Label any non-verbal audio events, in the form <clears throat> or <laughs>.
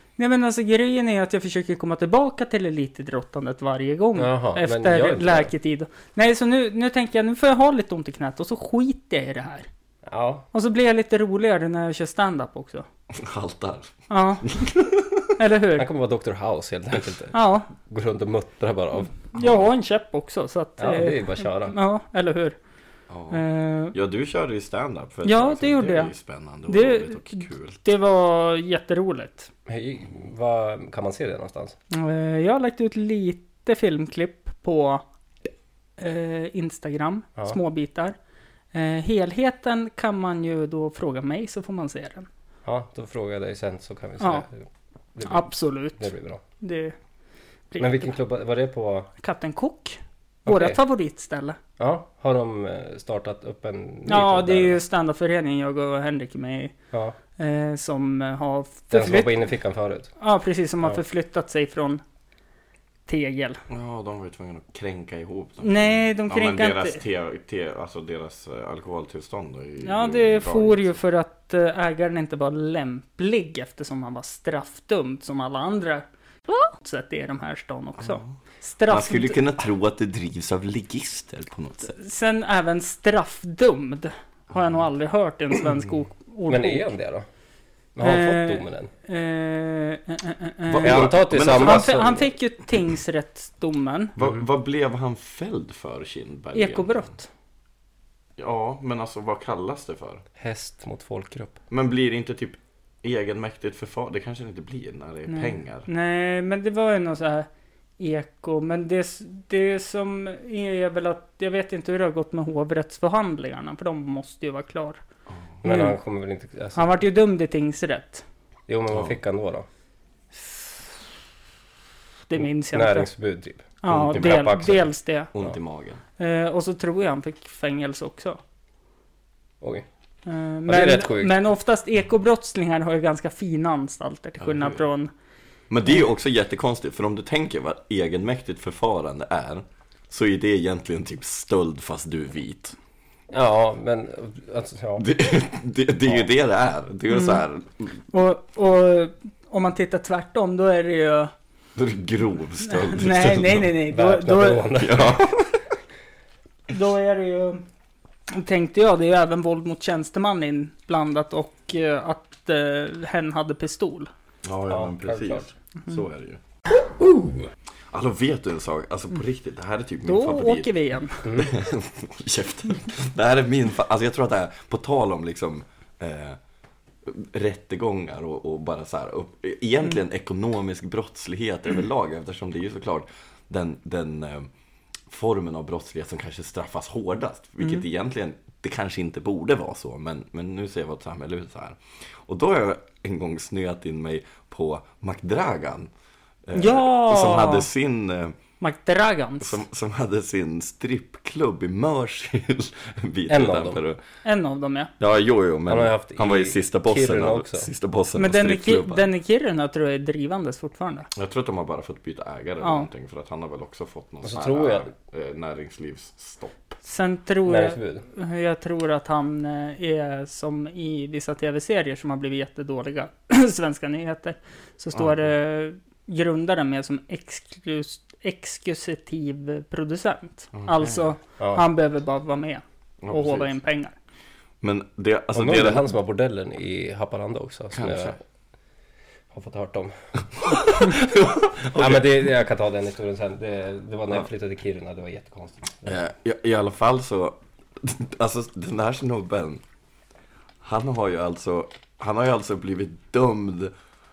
Nej men alltså grejen är att jag försöker komma tillbaka till elitidrottandet varje gång. Jaha, men gör efter inte läketid. Nej så nu, nu tänker jag nu får jag ha lite ont i knät och så skiter jag i det här. Ja, Och så blir jag lite roligare när jag kör stand-up också. Haltar. <laughs> Ja. Eller han hur? kommer vara Dr. House helt enkelt. Ja. Går runt och muttrar bara av. Jag har en käpp också så att... Ja, eh, det är bara att köra. Ja, eller hur? Ja. Eh, Ja, du körde ju stand-up för ett Ja, tag sedan. det gjorde Det är jag. ju spännande och Det- roligt och kul. det var jätteroligt. Hej, vad, kan man se det någonstans? Eh, jag har lagt ut lite filmklipp på eh, Instagram, Ja. små bitar. Eh, helheten kan man ju då fråga mig så får man se den. Ja, då frågar jag dig sen så kan vi se. Ja. hur Det, blir, Absolut. det blir bra. Det blir Men vilken klubb, var det på? Kapten Kock. Okej. Vårat favoritställe. Ja, har de eh, startat upp en ny Ja, klubb det är där, ju eller? standardföreningen jag och Henrik är med i. Ja, Eh, som har den som var förflyttat... på innerfickan förut. Ja, precis. Som har Ja. förflyttat sig från Tegel. Ja, de var ju tvungna att kränka ihop dem. Nej, de Ja, men kränkar deras, inte. te, te, alltså deras eh, alkoholtillstånd är ju Ja, är det ju for ju galet. för att eh, ägaren inte var lämplig eftersom han var straffdömd som alla andra. Så att det är de här stan också. Man Straff... skulle ju kunna tro att det drivs av ligister på något sätt. Sen även straffdömd har jag nog Mm. aldrig hört i en svensk o- ordbok. Men är han det då? Men har han Eh, fått domen än? Eh, eh, eh, eh. Vad- Jag antar att det är Men alltså, samma Han, fi- som... han fick ju tingsrättsdomen. Vad, vad blev han fälld för, Kindberg? Ekobrott. Ja, men alltså vad kallas det för? Häst mot folkgrupp. Men blir det inte typ egenmäktigt förfarande? Det kanske det inte blir när det är Nej. Mm. pengar. Nej, men det var ju någon så här eko. Men det, s- det som är väl att jag vet inte hur det har gått med hovrättsförhandlingarna. För de måste ju vara klar. Men Mm. han kommer väl inte... Alltså, Han vart ju dömd i tingsrätt. Jo men Ja. vad fick han då? då? Det Mm. minns jag inte. Näringsförbud typ. Ja, ont i del, pappaxeln. dels det. Ont Ja. i magen. Eh, och så tror jag han fick fängelse också. Oj. Eh, det är Men, rätt sjukt. men oftast ekobrottslingar har ju ganska fina anstalter till Ja, skillnad det är från... Men det är ju också jättekonstigt, för om du tänker vad egenmäktigt förfarande är, så är det egentligen typ stöld fast du är vit. Ja men... Alltså, ja. Det, det, det är ju det det är. Det är ju så här Och, och om man tittar tvärtom då är det ju... grov <laughs> stöld. <laughs> Nej, nej, nej, nej. Då, Väpnat då, rån. Ja. då är det ju... Tänkte jag, det är ju även våld mot tjänsteman inblandat och eh, att eh, hen hade pistol. Ja, ja, men självklart. precis. Så är det ju. Ooh. Alltså vet du en sak? Alltså på riktigt, det här är typ min Då favorit. åker vi igen. <laughs> Käften. Det här är min, fa- alltså jag tror att det här, på tal om liksom eh, rättegångar och, och bara så här, upp, egentligen ekonomisk brottslighet överlag eftersom det är ju såklart den, den eh, formen av brottslighet som kanske straffas hårdast, vilket egentligen det kanske inte borde vara så, men, men nu ser vårt samhälle ut så här. Och då har jag en gång snöat in mig på McDragan. eh, Ja! Som hade sin eh, McDragans. som, som hade sin strippklubb i Mörsil. <laughs> En bit En av utanför. En av dem ja. Ja, jo, jo, Han har men han, ju haft var ju i sista bossen Kiruna av, också. sista bossen Men av den i, Ki- strippklubben. den i Kiruna tror jag är drivandes fortfarande. Jag tror att de har bara fått byta ägare eller Ja. någonting för att han har väl också fått någon Och så sån här tror eh, näringslivsstopp. Sen tror jag, Näringsförbud. jag tror att han eh, är som i vissa tv-serier som har blivit jättedåliga <clears throat> svenska nyheter. Så Ah, står det grundaren med som exklus, exklusiv producent. Alltså, Ja. han behöver bara vara med Ja, och hålla precis. in pengar. Men det, alltså och nu är det det, han som har bordellen i Haparanda också. Som Kanske. jag har fått hört <laughs> om. ja, men det, jag kan ta den historien sen. Det, det var när jag flyttade till Kiruna, det var jättekonstigt. eh, i, i alla fall så, <laughs> alltså den här snubben, han har ju alltså, han har ju alltså blivit dömd